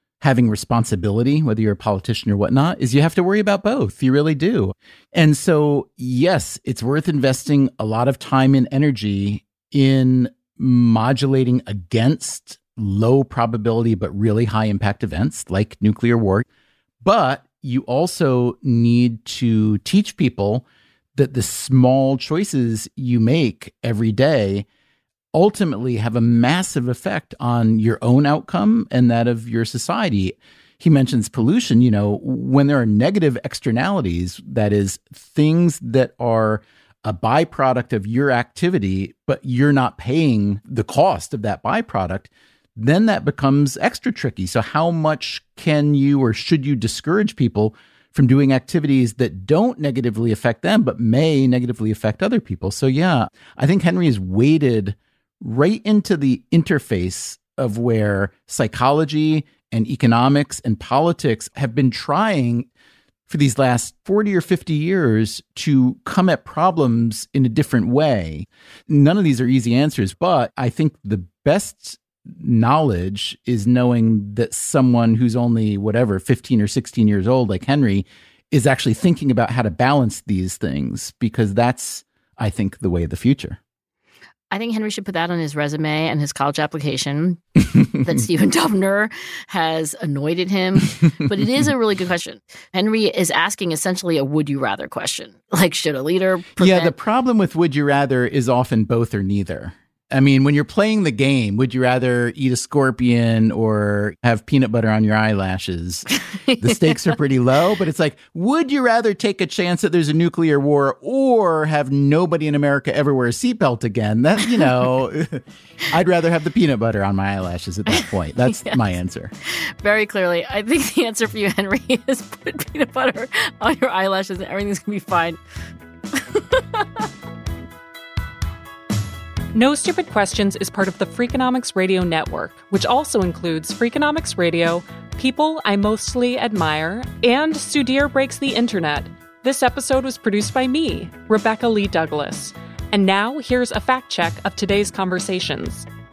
having responsibility, whether you're a politician or whatnot, is you have to worry about both. You really do. And so, yes, it's worth investing a lot of time and energy in modulating against low probability but really high impact events like nuclear war. But you also need to teach people that the small choices you make every day ultimately have a massive effect on your own outcome and that of your society. He mentions pollution, you know, when there are negative externalities, that is, things that are a byproduct of your activity, but you're not paying the cost of that byproduct, then that becomes extra tricky. So, how much can you or should you discourage people from doing activities that don't negatively affect them, but may negatively affect other people? So, yeah, I think Henry has waded right into the interface of where psychology and economics and politics have been trying for these last 40 or 50 years to come at problems in a different way. None of these are easy answers, but I think the best knowledge is knowing that someone who's only whatever 15 or 16 years old like Henry is actually thinking about how to balance these things because that's I think the way of the future. I think Henry should put that on his resume and his college application that Stephen Dubner has anointed him. But it is a really good question. Henry is asking essentially a would you rather question. Like, should a leader prevent- Yeah, the problem with would you rather is often both or neither. I mean, when you're playing the game, would you rather eat a scorpion or have peanut butter on your eyelashes? The stakes are pretty low, but it's like, would you rather take a chance that there's a nuclear war or have nobody in America ever wear a seatbelt again? That, you know, I'd rather have the peanut butter on my eyelashes at that point. That's yes. my answer. Very clearly. I think the answer for you, Henry, is put peanut butter on your eyelashes and everything's going to be fine. No Stupid Questions is part of the Freakonomics Radio Network, which also includes Freakonomics Radio, People I Mostly Admire, and Sudhir Breaks the Internet. This episode was produced by me, Rebecca Lee Douglas. And now here's a fact check of today's conversations.